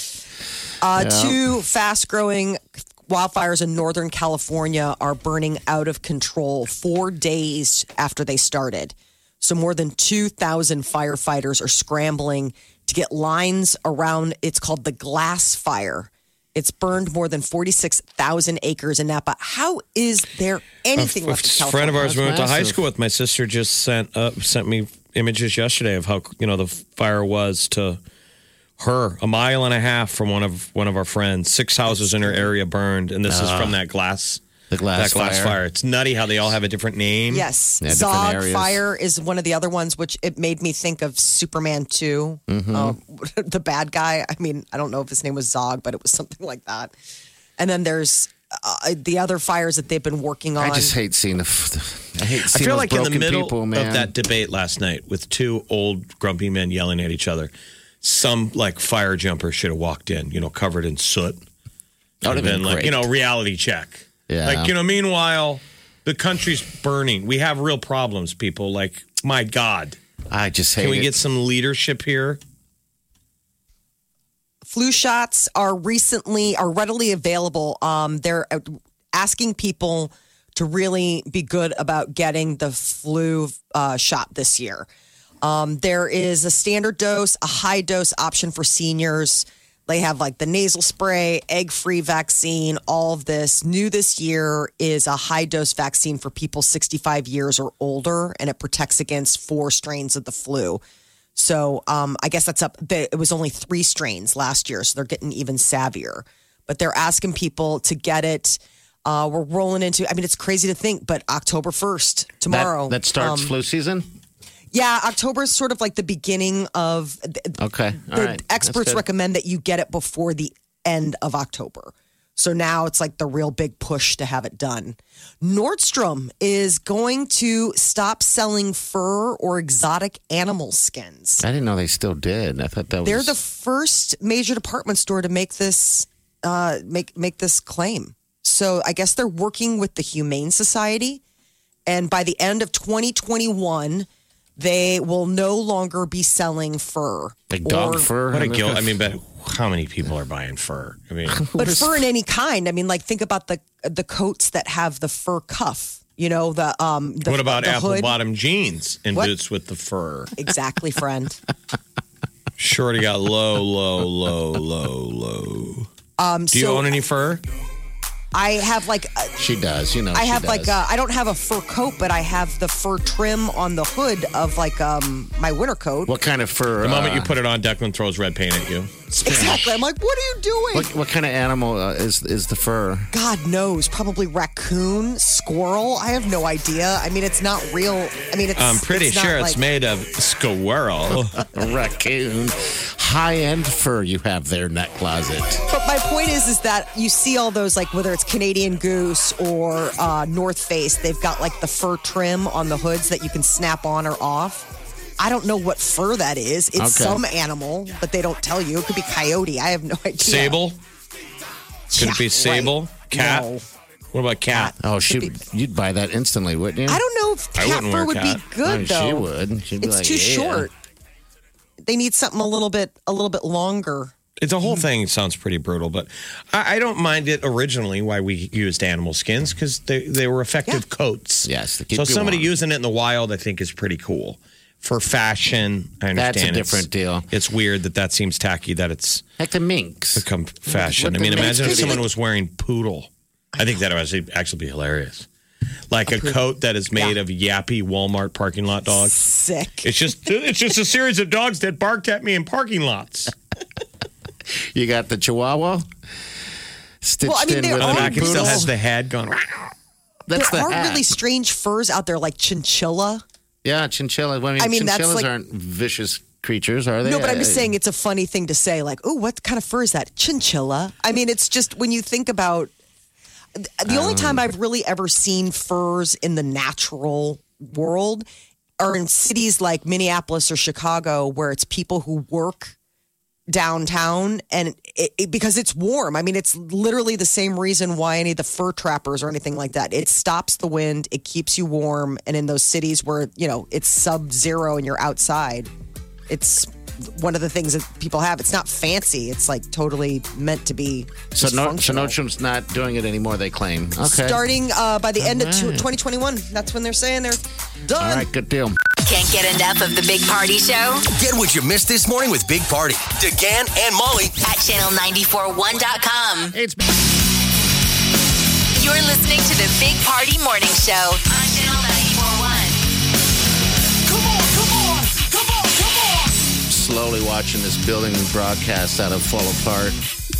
Uh, Two fast growing wildfires in Northern California are burning out of control four days after they started. So, more than 2,000 firefighters are scrambling to get lines around it's called the Glass Fire. It's burned more than 46,000 acres in Napa. How is there anything left in A friend California? of ours we went to high massive. school with. My sister just sent up sent me images yesterday of how you know the fire was to her a mile and a half from one of one of our friends. Six houses in her area burned, and this is Ah. from that glass The glass that glass fire. fire. It's nutty how they all have a different name. Yes, Yeah, different Zog areas. Fire is one of the other ones, which it made me think of Superman 2 Mm-hmm. Uh, the bad guy. I mean, I don't know if his name was Zog, but it was something like that. And then there's uh, the other fires that they've been working on. I just hate seeing the. I hate I seeing feel those like in broken the middle people, man. of that debate last night with two old grumpy men yelling at each other, some like fire jumper should have walked in, you know, covered in soot. That would've And then, been like, great. you know, reality check. Yeah. Like, you know, meanwhile, the country's burning. We have real problems, people. Like, my God. I just hate Can we it. get some leadership here? flu shots are recently are readily available. Um, they're uh, asking people to really be good about getting the flu uh, shot this year. Um, there is a standard dose, a high dose option for seniors. They have like the nasal spray, egg free vaccine, all of this. New this year is a high dose vaccine for people 65 years or older, and it protects against four strains of the flu. So um, I guess that's up. They, it was only three strains last year, so they're getting even savvier. But they're asking people to get it. Uh, we're rolling into. I mean, it's crazy to think, but October first that, tomorrow. that starts um, flu season. Yeah, October is sort of like the beginning of. The, Okay, all the right. That's experts good. recommend that you get it before the end of October. So now it's like the real big push to have it done. Nordstrom is going to stop selling fur or exotic animal skins. I didn't know they still did. I thought that They're was the first major department store to make this uh, make make this claim. So I guess they're working with the Humane Society, and by the end of 2021, they will no longer be selling fur. like dog Or- fur. What a guilt. I mean, but how many people are buying fur? I mean, but fur in any kind. I mean, like think about the the coats that have the fur cuff. You know the um. The, what about the apple hood. bottom jeans and What? boots with the fur? Exactly, friend. Shorty got low, low, low, low, low. Um, Do you so own any fur? I have like uh, a- she does. You know, Oh, I she have like does. uh, I don't have a fur coat, but I have the fur trim on the hood of like um my winter coat. What kind of fur? uh, The moment you put it on, Declan throws red paint at you. Exactly. I'm like, what are you doing? What, what kind of animal uh, is is the fur? God knows, probably raccoon, squirrel. I have no idea. I mean, it's not real. I mean, it's. I'm pretty it's not sure like, it's made of squirrel. A raccoon. High end fur you have there in that closet. But my point is, is that you see all those like whether it's Canadian Goose or uh, North Face, they've got like the fur trim on the hoods that you can snap on or off. I don't know what fur that is. It's Okay. some animal, but they don't tell you. It could be coyote. I have no idea. Sable? Could it Yeah, be sable? right. Cat? No. What about cat? Oh, she you'd buy that instantly, wouldn't you? I don't know if I cat wouldn't fur wear would cat. be good I mean, though. She would. She'd be It's like, too "Yeah." short. They need something a little bit a little bit longer. It's a whole thing. sounds pretty brutal, but I, I don't mind it originally why we used animal skins because they, they were effective coats. Yes, they keep So you somebody warm. using it in the wild, I think, is pretty cool. For fashion, I understand. That's a it's- different deal. It's weird that that seems tacky that it's Like the minx. become fashion. I What mean, the- imagine if It's 'cause someone was wearing poodle. I think that would actually, actually be hilarious. Like a coat that is made of yappy Walmart parking lot dogs. Sick. It's just it's just a series of dogs that barked at me in parking lots. You got the Chihuahua stitched Well, I mean, in there with are And a I can poodle. still has the head going. That's there the are hat. really strange furs out there, like chinchilla. yeah, chinchilla. Well, I mean, I mean, that's chinchillas like- around aren't vicious creatures, are they? Uh, No, but I'm just I- saying it's a funny thing to say. Like, oh, what kind of fur is that? Chinchilla. I mean, it's just when you think about the only time I've really ever seen furs in the natural world are in cities like Minneapolis or Chicago, where it's people who work downtown and it, it, because it's warm. I mean, it's literally the same reason why any of the fur trappers or anything like that. It stops the wind, it keeps you warm. And in those cities where, you know, it's sub zero and you're outside, it's one of the things that people have. It's not fancy, it's like totally meant to be. So, just no, so functional. Nochum's not doing it anymore, they claim. Okay. Starting uh, by the end of two- 2021. That's when they're saying they're done. All right, good deal. Can't get enough of the Big Party Show Get what you missed this morning with Big Party, DeGan and Molly. at channel941.com. It's You're listening to the Big Party Morning Show on Channel 941. slowly watching this building we broadcast out of fall apart.